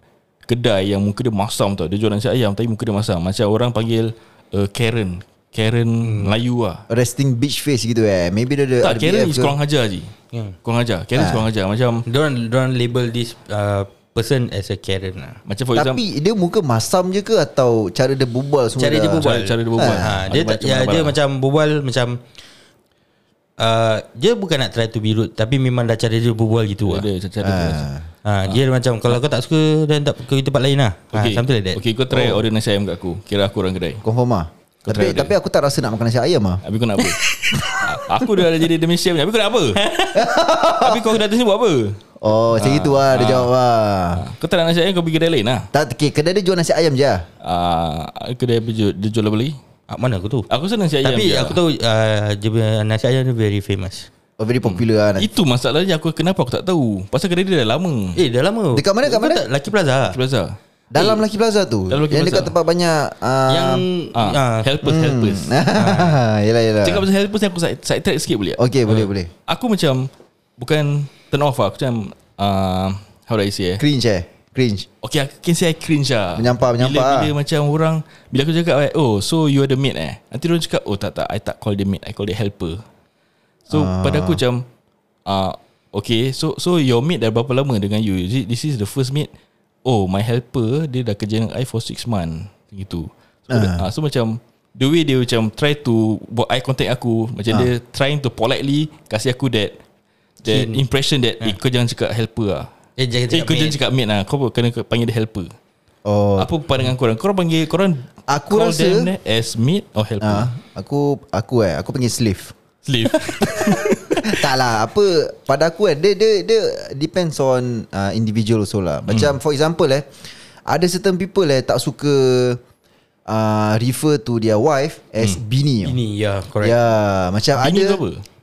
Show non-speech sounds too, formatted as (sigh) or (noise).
Kedai yang muka dia masam tau Dia jual nasi ayam Tapi muka dia masam Macam orang panggil uh, Karen Karen Melayu lah Resting beach face gitu eh. Maybe dia ada tak, ada Karen BF is ke. kurang ajar je Yeah. Kurang ajar Karen Ah. is kurang ajar Macam Don't don't label this uh, person as a Karen lah. Macam for example Tapi dia muka masam je ke atau cara dia berbual semua? Cara dah? dia berbual. Cara- cara dia berbual. Ha, Ada dia tak, macam ya, mana dia barang. macam berbual macam uh, dia bukan nak try to be rude tapi memang dah cara dia berbual gitu lah. Ada cara dia Ah. Ha, dia macam kalau kau tak suka dan tak pergi tempat lain lah. Okay Ha, something like that. Okay kau try order nasi ayam kat aku Kira aku orang kedai Confirm ah. Tapi try dia. tapi aku tak rasa nak makan nasi ayam ah. Habis kau (laughs) nak apa A- Aku dah jadi demi chef ni Habis kau nak apa Habis kau datang sini buat apa Oh, macam itu lah dia jawab ah. Kau tak nak nasi ayam Kau pergi kedai lain lah Tak okay, kedai dia jual nasi ayam je. ah? Ah, Kedai apa jual- dia jual apa lagi Ah, mana aku tu? Aku rasa nasi ayam je tapi lah. aku tahu uh, dia punya nasi ayam dia very famous. Oh, Hmm. very popular ah. Itu masalahnya aku Kenapa aku tak tahu Pasal kedai dia dah lama Eh dah lama Dekat mana, dekat Kau mana? tak- Lucky Plaza lah. Plaza Dalam Lucky Plaza tu eh, Dalam Lucky Yang Plaza. dekat tempat banyak uh, Yang Ah, ah, helpers, helpers. (laughs) Yelah Hmm. yelah Cakap Ah. pasal helpers ni aku side, side track sikit boleh tak? Okay boleh boleh Aku macam bukan turn off lah. Aku macam uh, how do I say eh? Cringe eh Cringe Okay, I can say I cringe lah Menyampah-menyampah Bila, lah. bila macam orang Bila aku cakap like, Oh so you are the maid eh Nanti orang cakap Oh tak tak I tak call the maid I call the helper So pada aku macam uh, Okay so so your maid dah berapa lama dengan you Is it- This is the first maid Oh my helper Dia dah kerja dengan I for 6 months Gitu so, uh. Uh, so macam The way dia macam Try to Buat eye contact aku Macam uh. dia Trying to politely Kasih aku that That impression that eh, Kau jangan cakap helper lah Eh jangan Eh cakap kau jangan maid. cakap maid lah Kau kena panggil dia helper Oh Apa pandangan korang Korang panggil Korang Aku call rasa- them As maid or helper Ah, Aku Aku eh Aku panggil slave (laughs) Slave tak lah apa pada aku kan dia dia dia depends on uh, individual also lah. Macam hmm. for example eh ada certain people eh tak suka uh, refer to their wife as hmm. bini. tau. Ini ya Ya, correct macam Bini ada tu apa?